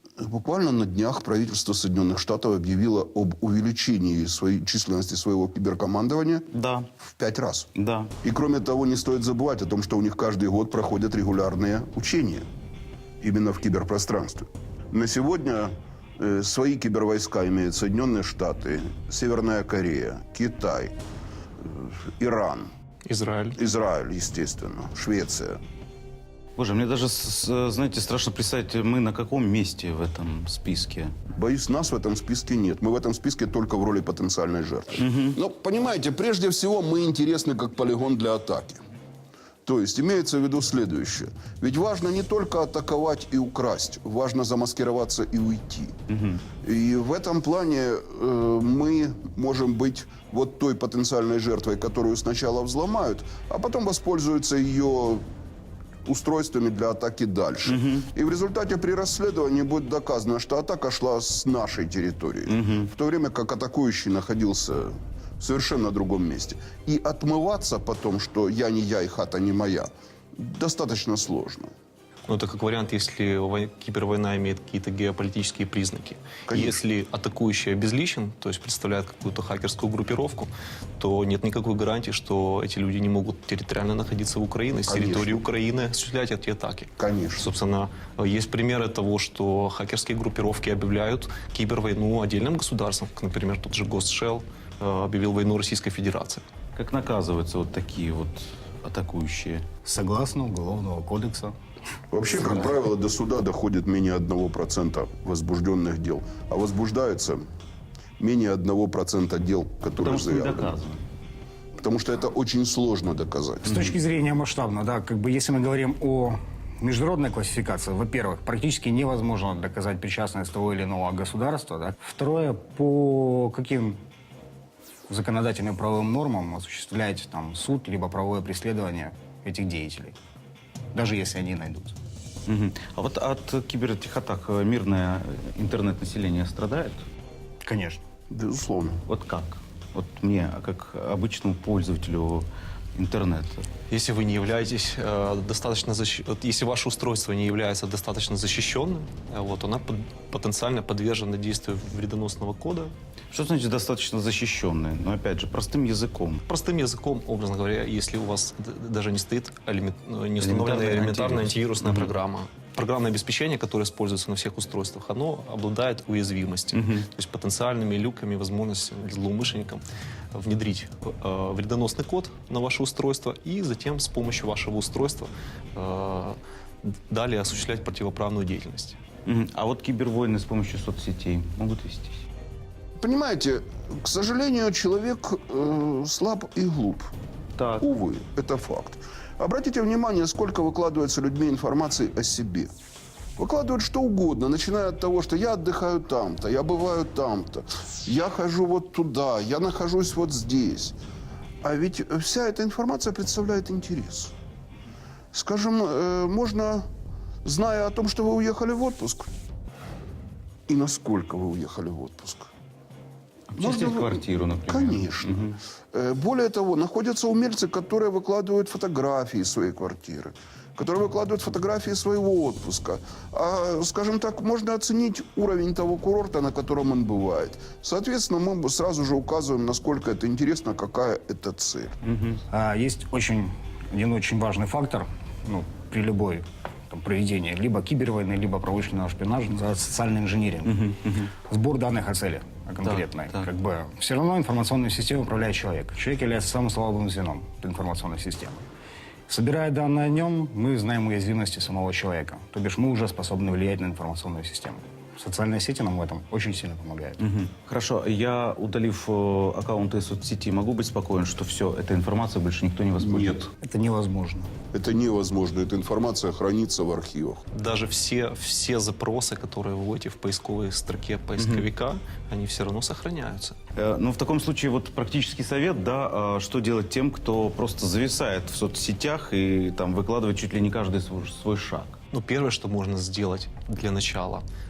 Буквально на днях правительство Соединенных Штатов объявило об увеличении своей численности своего киберкомандования Да, в пять раз. да. И кроме того, не стоит забывать о том, что у них каждый год проходят регулярные учения именно в киберпространстве. На сегодня свои кибервойска имеют Соединенные Штаты, Северная Корея, Китай, э, Иран, Израиль. Израиль, естественно, Швеция. Боже, мне даже, знаете, страшно представить, мы на каком месте в этом списке? Боюсь, нас в этом списке нет. Мы в этом списке только в роли потенциальной жертвы. Но, понимаете, прежде всего мы интересны как полигон для атаки. То есть имеется в виду следующее. Ведь важно не только атаковать и украсть, важно замаскироваться и уйти. И в этом плане э, мы можем быть вот той потенциальной жертвой, которую сначала взломают, а потом воспользуются ее устройствами для атаки дальше. И в результате при расследовании будет доказано, что атака шла с нашей территории, в то время как атакующий находился совершенно другом месте. И отмываться потом, что я не я и хата не моя, достаточно сложно. Ну, это как вариант, если вой- кибервойна имеет какие-то геополитические признаки. Конечно. Если атакующий обезличен, то есть представляет какую-то хакерскую группировку, то нет никакой гарантии, что эти люди не могут территориально находиться в Украине, с Конечно. территории Украины осуществлять эти атаки. Конечно. Собственно, э, есть примеры того, что хакерские группировки объявляют кибервойну отдельным государствам, как, например, тот же Госшелл э, объявил войну Российской Федерации. Как наказываются вот такие вот атакующие? Согласно Уголовного кодекса, Вообще, как правило, до суда доходит менее 1% возбужденных дел. А возбуждается менее 1% дел, которые Потому что не заявлены. доказано. Потому что это очень сложно доказать. С точки зрения масштабно, да, как бы если мы говорим о международной классификации, во-первых, практически невозможно доказать причастность того или иного государства, да. Второе, по каким законодательным правовым нормам осуществлять там суд либо правовое преследование этих деятелей, даже если они найдутся. Мгм. А вот от кибер этих атак э, мирное интернет-население страдает? Конечно. Безусловно. Вот как? Вот мне, как обычному пользователю интернета. Если вы не являетесь э, достаточно вот если ваше устройство не является достаточно защищенным, э, вот оно под- потенциально подвержено действию вредоносного кода. Что значит достаточно защищенные? Но опять же, простым языком. Простым языком, образно говоря, если у вас даже не стоит элемент- э, не установленная элементарная антивирус. антивирусная программа. Программное обеспечение, которое используется на всех устройствах, оно обладает уязвимостью, то есть потенциальными люками, возможностями злоумышленникам внедрить э, вредоносный код на ваше устройство и затем с помощью вашего устройства э, далее осуществлять противоправную деятельность. А вот кибервойны с помощью соцсетей могут вестись? Понимаете, к сожалению, человек э, слаб и глуп. Так. Увы, это факт. Обратите внимание, сколько выкладывается людьми информации о себе. Выкладывают что угодно, начиная от того, что я отдыхаю там-то, я бываю там-то, я хожу вот туда, я нахожусь вот здесь. А ведь вся эта информация представляет интерес. Скажем, э, можно, зная о том, что вы уехали в отпуск, и насколько вы уехали в отпуск, Обчистить вы- квартиру, например. Конечно. Э, Более того, находятся умельцы, которые выкладывают фотографии своей квартиры, которые выкладывают фотографии своего отпуска. А, скажем так, можно оценить уровень того курорта, на котором он бывает. Соответственно, мы сразу же указываем, насколько это интересно, какая это цель. А, есть очень, один очень важный фактор ну, при любой там, проведении либо кибервойны, либо промышленного шпионажа, называется социальный инженеринг. Сбор данных о цели конкретной. да. Как бы все равно информационную систему управляет человек. Человек является самым слабым звеном информационной системы. Собирая данные о нем, мы знаем уязвимости самого человека. То бишь мы уже способны влиять на информационную систему. Социальные сети нам в этом очень сильно помогают. Мгм. Хорошо, я, удалив э, аккаунты соцсети, могу быть спокоен, что все, эта информация больше никто не воспользуется? Нет, Это невозможно. это невозможно. Эта информация хранится в архивах. Даже все, все запросы, которые вы вводите в поисковой строке поисковика, они все равно сохраняются. Э, Ну, в таком случае, вот практический совет, да, а что делать тем, кто просто зависает в соцсетях и там выкладывает чуть ли не каждый свой, свой шаг? Ну, первое, что можно сделать для начала,